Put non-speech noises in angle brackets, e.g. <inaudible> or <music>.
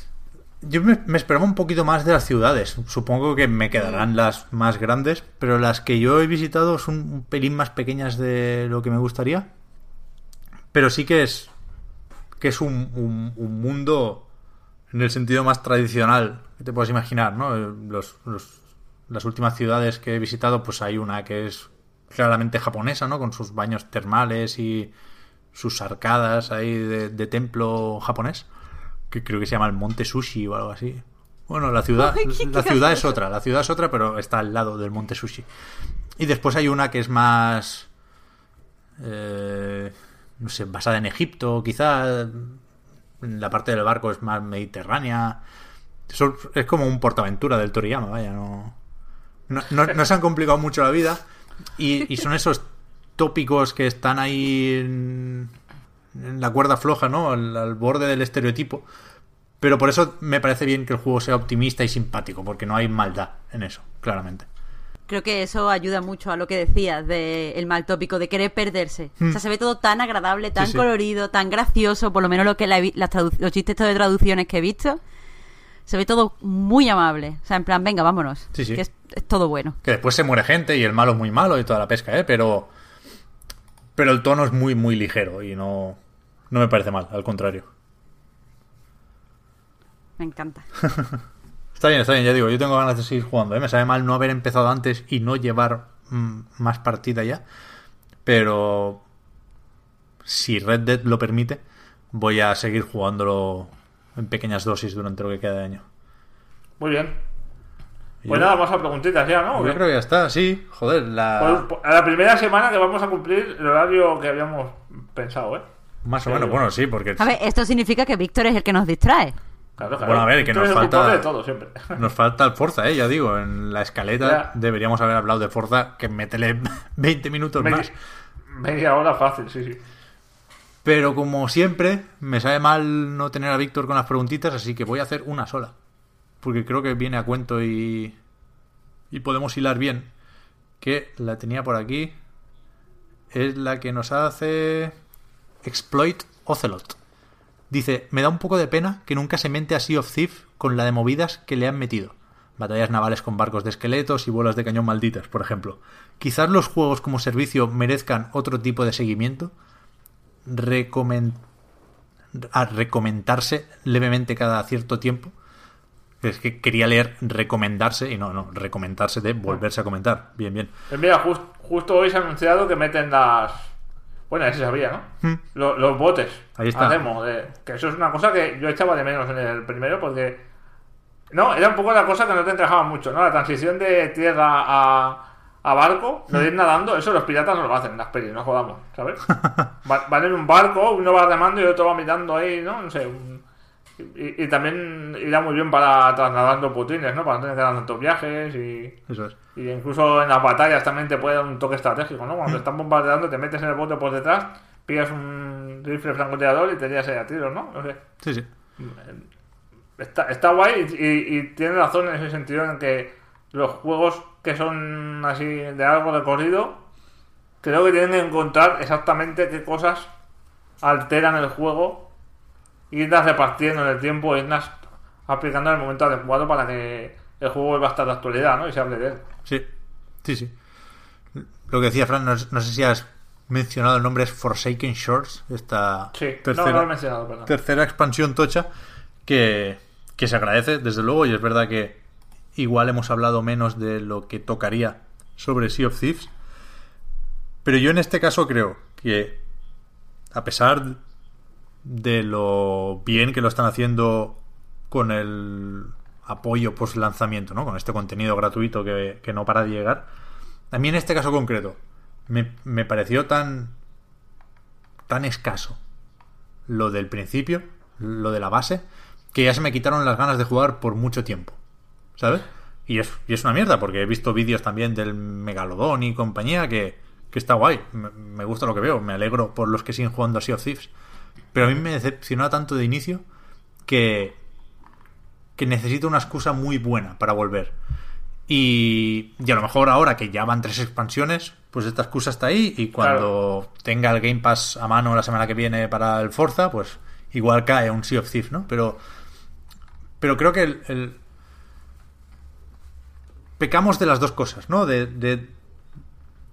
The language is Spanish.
Yo me, me esperaba un poquito más de las ciudades. Supongo que me quedarán las más grandes, pero las que yo he visitado son un pelín más pequeñas de lo que me gustaría. Pero sí que es que es un, un- un mundo en el sentido más tradicional que te puedes imaginar, ¿no? Los, los- las últimas ciudades que he visitado, pues hay una que es claramente japonesa, ¿no? Con sus baños termales y sus arcadas ahí de, de templo japonés, que creo que se llama el Monte Sushi o algo así. Bueno, la ciudad, la ciudad es otra, la ciudad es otra, pero está al lado del Monte Sushi. Y después hay una que es más, eh, no sé, basada en Egipto, quizá. La parte del barco es más mediterránea. Eso es como un portaventura del Toriyama, vaya, no, no, no- se han complicado mucho la vida. Y, y son esos tópicos que están ahí en, la cuerda floja, ¿no? Al borde del estereotipo. Pero por eso me parece bien que el juego sea optimista y simpático, porque no hay maldad en eso, claramente. Creo que eso ayuda mucho a lo que decías del mal tópico de querer perderse. O sea, se ve todo tan agradable, tan Hmm. sí. colorido, tan gracioso, por lo menos lo que la las los chistes de traducciones que he visto. Se ve todo muy amable. O sea, en plan, venga, vámonos. Sí, sí. Que es, es todo bueno. Que después se muere gente y el malo es muy malo y toda la pesca, ¿eh? Pero. Pero el tono es muy, muy ligero y no. No me parece mal, al contrario. Me encanta. <laughs> Está bien, está bien, ya digo, yo tengo ganas de seguir jugando, ¿eh? Me sabe mal no haber empezado antes y no llevar mm, más partida ya. Pero. Si Red Dead lo permite, voy a seguir jugándolo en pequeñas dosis durante lo que queda de año. Muy bien. Y Pues yo- nada, vamos a preguntitas ya, ¿no? ¿O Yo creo que ya está, sí, joder, la... Pues, pues, a la primera semana que vamos a cumplir el horario que habíamos pensado, ¿eh? Más o menos, bueno, sí, porque A ver, esto significa que Víctor es el que nos distrae. Claro, claro. Bueno, a ver, que Tú nos eres falta- culpable de todo, siempre. <laughs> nos falta el Forza, ¿eh? Ya digo, en la escaleta Ya. deberíamos haber hablado de Forza, que métele <laughs> 20 minutos Media, más. media hora fácil, sí, sí. Pero como siempre, me sabe mal no tener a Víctor con las preguntitas, así que voy a hacer una sola. Porque creo que viene a cuento y. y podemos hilar bien. Que la tenía por aquí. Es la que nos hace. Exploit Ocelot. Dice: Me da un poco de pena que nunca se mente a Sea of Thief con la de movidas que le han metido. Batallas navales con barcos de esqueletos y bolas de cañón malditas, por ejemplo. Quizás los juegos como servicio merezcan otro tipo de seguimiento recomen- a recomendarse levemente cada cierto tiempo. Es que quería leer recomendarse y no, no, recomendarse de volverse a comentar. Bien, bien. Pues mira, jus- justo hoy se ha anunciado que meten las. Bueno, ya se sabía, ¿no? Lo- Los, botes. Hmm. Ahí está. a demo, de- que eso es una cosa que yo echaba de menos en el primero porque. No, era un poco la cosa que no te encajaba mucho, ¿no? La transición de tierra a, a barco, Hmm. lo de ir nadando, eso los piratas no lo hacen en las pelis, no jodamos, ¿sabes? <laughs> Va- Van en un barco, uno va remando y otro va mirando ahí, ¿no? No sé. un- y, y también irá muy bien para trasladando putines, ¿no? Para no tener que dar tantos viajes y. Eso es. Y incluso en las batallas también te puede dar un toque estratégico, ¿no? Cuando <clears throat> te están bombardeando, te metes en el bote por detrás, pillas un rifle francotirador y te ahí a tiros, ¿no? No sé. Sí, sí. Está, está guay y, y- y tiene razón en ese sentido en que los juegos que son así de algo recorrido, creo que tienen que encontrar exactamente qué cosas alteran el juego, irlas repartiendo en el tiempo, irlas aplicando en el momento adecuado para que el juego vuelva a estar de actualidad, ¿no? Y se hable de él. Sí, sí, sí. Lo que decía Fran, no, no sé si has mencionado el nombre, es Forsaken Shores, esta Sí, tercera, no, no mencionado, perdón. tercera expansión tocha que, que se agradece, desde luego, y es verdad que igual hemos hablado menos de lo que tocaría sobre Sea of Thieves. Pero yo en este caso creo que, a pesar de lo bien que lo están haciendo con el apoyo post lanzamiento, ¿no? Con este contenido gratuito que, no para de llegar. A mí en este caso concreto me, me pareció tan tan escaso lo del principio, lo de la base, que ya se me quitaron las ganas de jugar por mucho tiempo. ¿Sabes? Y es, y es una mierda, porque he visto vídeos también del Megalodón y compañía que, que está guay. Me, gusta lo que veo, me alegro por los que siguen jugando a Sea Thieves. Pero a mí me decepcionó tanto de inicio que, que necesito una excusa muy buena para volver. Y, y a lo mejor ahora que ya van tres expansiones, pues esta excusa está ahí y cuando tenga el Game Pass a mano la semana que viene para el Forza, pues igual cae un Sea of Thieves, ¿no? Pero, Pero creo que el, el- Pecamos de las dos cosas, ¿no? De, de